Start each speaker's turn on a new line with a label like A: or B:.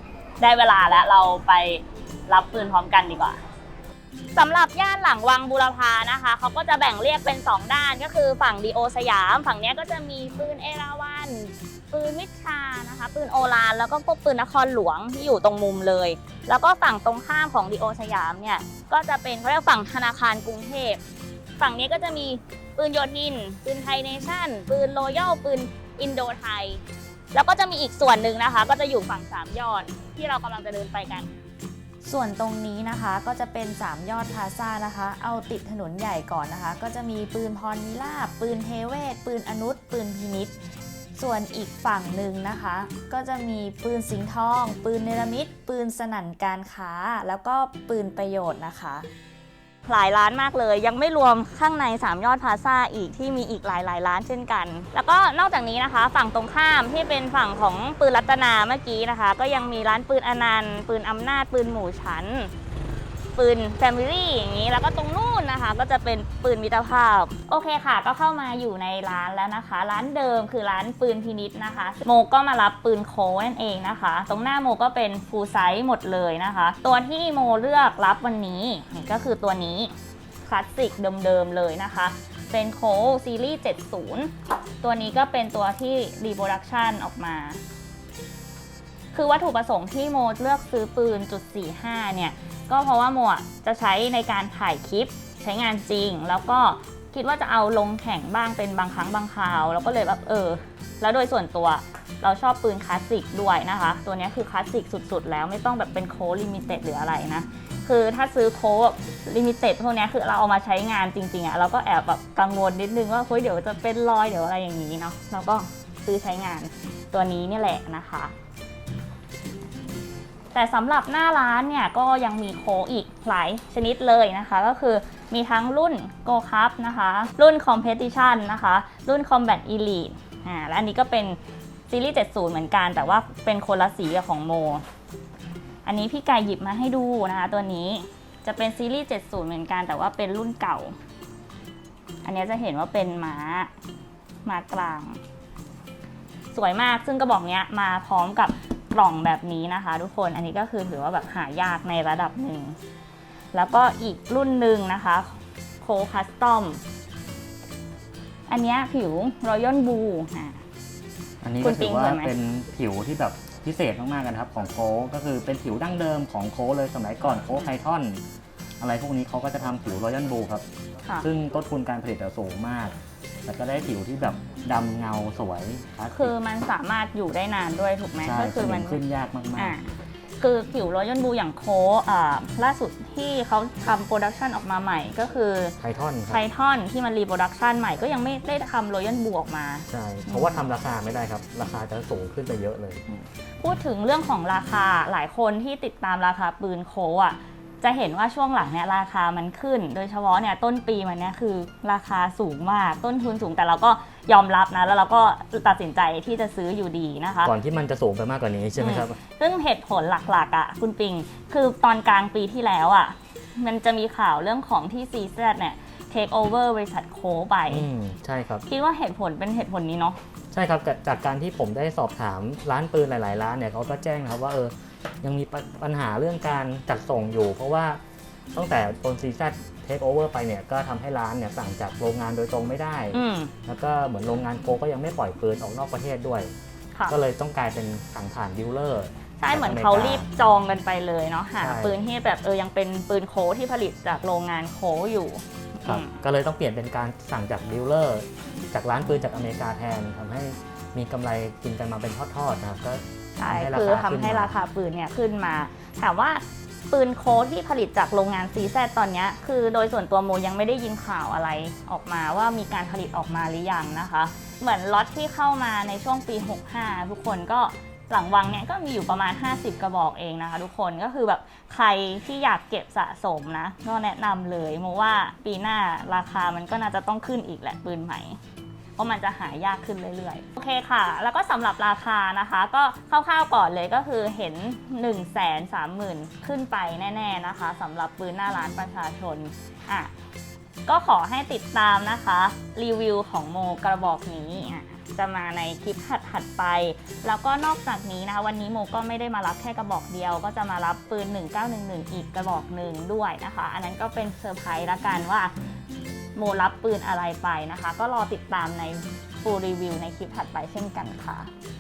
A: ได้เวลาแล้วเราไปรับปืนพร้อมกันดีกว่าสำหรับย่านหลังวังบูรพานะคะเขาก็จะแบ่งเรียกเป็น 2 ด้านก็คือฝั่งดีโอสยาม ฝั่งนี้ก็จะมีปืนเอราวันปืนวิชานะคะปืนโอรานแล้วก็พวกปืนนครหลวงที่อยู่ตรงมุมเลย แล้วก็ฝั่งตรงข้ามของดีโอสยามเนี่ยก็จะเป็นเขาเรียกฝั่งธนาคารกรุงเทพฝั่งนี้ก็จะมีปืนโยธิน ปืนไทยเนชั่น ปืนโรยัลปืนอินโดไทย แล้วก็จะมีอีกส่วนหนึ่งนะคะ ก็จะอยู่ฝั่งสามยอดที่เรากำลังจะเดินไปกัน
B: ส่วนตรงนี้นะคะก็จะเป็น 3 ยอดพลาซ่านะคะ เอาติดถนนใหญ่ก่อนนะคะ ก็จะมีปืนพรนิลาบปืนเทเวศ ปืนอนุษปืนพินิษส่วนอีกฝั่งหนึ่งนะคะ ก็จะมีปืนสิงห์ทอง ปืนเนรมิตปืนสนั่นการค้า แล้วก็ปืนประโยชน์นะคะ
A: หลายร้านมากเลย ยังไม่รวมข้างใน 3 ยอดพาซ่าอีกที่มีอีกหลายหลายร้านเช่นกัน แล้วก็นอกจากนี้นะคะ ฝั่งตรงข้ามที่เป็นฝั่งของปืนรัตนาเมื่อกี้นะคะ ก็ยังมีร้านปืนอนันต์ปืนอำนาจปืนหมู่ชั้นปืนแฟมิลี่อย่างนี้แล้วก็ตรงนู้น นะคะก็จะเป็นปืนมิตรภาพ โอเคค่ะ ก็เข้ามาอยู่ในร้านแล้วนะคะ ร้านเดิมคือร้านปืนพินิษนะคะ โมก็มารับปืนโคนั่นเองนะคะ ตรงหน้าโมก็เป็นฟูลไซส์หมดเลยนะคะ ตัวที่โมเลือกรับวันนี้ก็คือตัวนี้คลาสสิกเดิมๆเลยนะคะ เป็นโคซีรีส์ 70 ตัวนี้ก็เป็นตัวที่รีโปรดักชันออกมาคือวัตถุประสงค์ที่โมเลือกซื้อปืนจุด45เนี่ย ก็เพราะว่าโมจะใช้ในการถ่ายคลิป ช้งานจริง แล้วก็คิดว่าจะเอาลงแข่งบ้างเป็นบางครั้งบางคราว แล้วก็เลยแบบเออ แล้วโดยส่วนตัวเราชอบปืนคลาสสิกด้วยนะคะ ตัวนี้คือคลาสสิกสุดๆ แล้วไม่ต้องแบบเป็นโค้ลิมิเต็ดหรืออะไรนะ คือถ้าซื้อโค้กลิมิเต็ดพวกนี้คือเราเอามาใช้งานจริงๆอะ่ะเราก็แอบแบบกังวลนิดนึงว่าเฮ้ยเดี๋ยวจะเป็นรอยเดี๋ยวอะไรอย่างนี้เนาะเราก็ซื้อใช้งานตัวนี้นี่แหละนะคะ แต่สำหรับหน้าร้านเนี่ยก็ยังมีโค้กอีกหลายชนิดเลยนะคะ ก็คือ มีทั้งรุ่น Go Cup นะคะ รุ่น Competition นะคะ รุ่น Combat Elite อ่า และอันนี้ก็เป็นซีรีส์ 70 เหมือนกัน แต่ว่าเป็นคนละสีกับของโม อันนี้พี่กายหยิบมาให้ดูนะคะ ตัวนี้จะเป็นซีรีส์ 70 เหมือนกัน แต่ว่าเป็นรุ่นเก่า อันนี้จะเห็นว่าเป็นม้า ม้ากลาง สวยมาก ซึ่งกระบอกเนี้ยมาพร้อมกับกล่องแบบนี้นะคะ ทุกคน อันนี้ก็คือถือว่าแบบหายากในระดับหนึ่ง แล้วก็อีกรุ่นหนึ่งนะคะโคคัสตอมอันเนี้ยผิวรอยัลบูอะ
C: อันนี้
A: คุ
C: ก็
A: ณปิ
C: ถื
A: ง
C: อว่า
A: สวยไหม
C: เป็นผิวที่แบบพิเศษมากๆกันนะครับ ของโค้กก็คือเป็นผิวดั้งเดิมของโค้กเลยสมัยก่อนโค้กไททอน อะไรพวกนี้เขาก็จะทำผิวรอยัลบูครับ
A: ค่ะ
C: ซึ่งต้นทุนการผลิตอะสูงมาก แต่ก็ได้ผิวที่แบบดำเงาสวยคลาสสิก
A: คือมันสามารถอยู่ได้นานด้วยถูกไหม
C: ใช่
A: ก็คือมัน
C: สนิมขึ้นยากมา
A: อ่าก คือผิวรอยัลบูอย่างโคอ่าล่าสุดที่เขาทำโปรดักชันออกมาใหม่ก็คือ
C: ๆไททอนค
A: ไท
C: รับ
A: ทอนที่มันรีโปรดักชันใหม่ก็ยังไม่ได้ทำรอยัลบูออกมา
C: ใช่เพราะว่าทำราคาไม่ได้ครับ ราคาจะสูงขึ้นไปเยอะเลย
A: พูดถึงเรื่องของราคาหลายคนที่ติดตามราคาปืนโคอะ จะเห็นว่าช่วงหลังเนี่ยราคามันขึ้น โดยเฉพาะเนี่ยต้นปีมันเนี่ยคือราคาสูงมากต้นทุนสูงแต่เราก็ยอมรับนะ แล้วเราก็ตัดสินใจที่จะซื้ออยู่ดีนะคะ
C: ก่อนที่มันจะสูงไปมากกว่านี้ใช่ไหมครับ
A: ซึ่งเหตุผลหลักๆอะคุณปิง คือตอนกลางปีที่แล้วอะมันจะมีข่าวเรื่องของที่ CZ เนี่ย take over บริษัทโคไป
C: อืมใช่ครับ
A: คิดว่าเหตุผลเป็นเหตุผลนี้เนาะ
C: ใช่ครับจากจากการที่ผมได้สอบถามร้านปืนหลายๆร้านเนี่ยเขาก็แจ้งนะครับว่าเออ ยังมีปญปัญหาเรื่องการจัดส่งอยู่ เพราะว่าตั้งแต่โอนซีซัเทคโอเวอร์ไปเนี่ยก็ทำให้ร้านเนี่ยสั่งจากโรงงานโดยตรงไม่ได้
A: อืม
C: แล้วก็เหมือนโรงงานโกก็ยังไม่ปล่อยปืนออกนอกประเทศด้วย
A: ค่ะ
C: ก็เลยต้องกลายเป็นสั่งผ่านดิวเลอร์
A: ใช่เหมือนเขารีบจองกันไปเลยเนาะหา
C: ใช่
A: ปืนที่แบบเออยังเป็นปืนโคที่ผลิตจากโรงงานโคอยู่
C: ครับ
A: อืม
C: ก็เลยต้องเปลี่ยนเป็นการสั่งจากดิวเลอร์ จากร้านปืนจากอเมริกาแทนทำให้มีกำไรกินกันมาเป็นทอดๆนะครับก็
A: ใช่
C: ทำให้รา
A: คือ
C: คา
A: ทำให้
C: ขึ้นมา
A: ราคาปืนเนี่ยขึ้นมา ถามว่าปืนโค้ดที่ผลิตจากโรงงานซีแซตอนเนี้ยคือโดยส่วนตัวโมยังไม่ได้ยินข่าวอะไรออกมาว่ามีการผลิตออกมาหรือยังนะคะ เหมือนล็อตที่เข้ามาในช่วงปี 65 ทุกคนก็หลังวังเนี่ยก็มีอยู่ประมาณ 50 กระบอกเองนะคะ ทุกคนก็คือแบบใครที่อยากเก็บสะสมนะ ก็แนะนำเลยเพราะว่าปีหน้าราคามันก็น่าจะต้องขึ้นอีกแหละปืนใหม่ เพราะมันจะหายากขึ้นเรื่อยๆ โอเคค่ะ แล้วก็สำหรับราคานะคะ ก็คร่าวๆก่อนเลยก็คือเห็น 1 3 0 0 0 0ขึ้นไปแน่ ๆนะคะสำหรับปืนหน้าร้านประชาชนอะก็ขอให้ติดตามนะคะ รีวิวของโมกระบอกนี้จะมาในคลิปถัดๆไป แล้วก็นอกจากนี้นะคะ วันนี้โมก็ไม่ได้มารับแค่กระบอกเดียว ก็จะมารับปืน 1911 อีกกระบอกหนึ่งด้วยนะคะ อันนั้นก็เป็นเซอร์ไพรส์ละกันว่า โมรับปืนอะไรไปนะคะ ก็รอติดตามในฟูลรีวิวในคลิปถัดไปเช่นกันค่ะ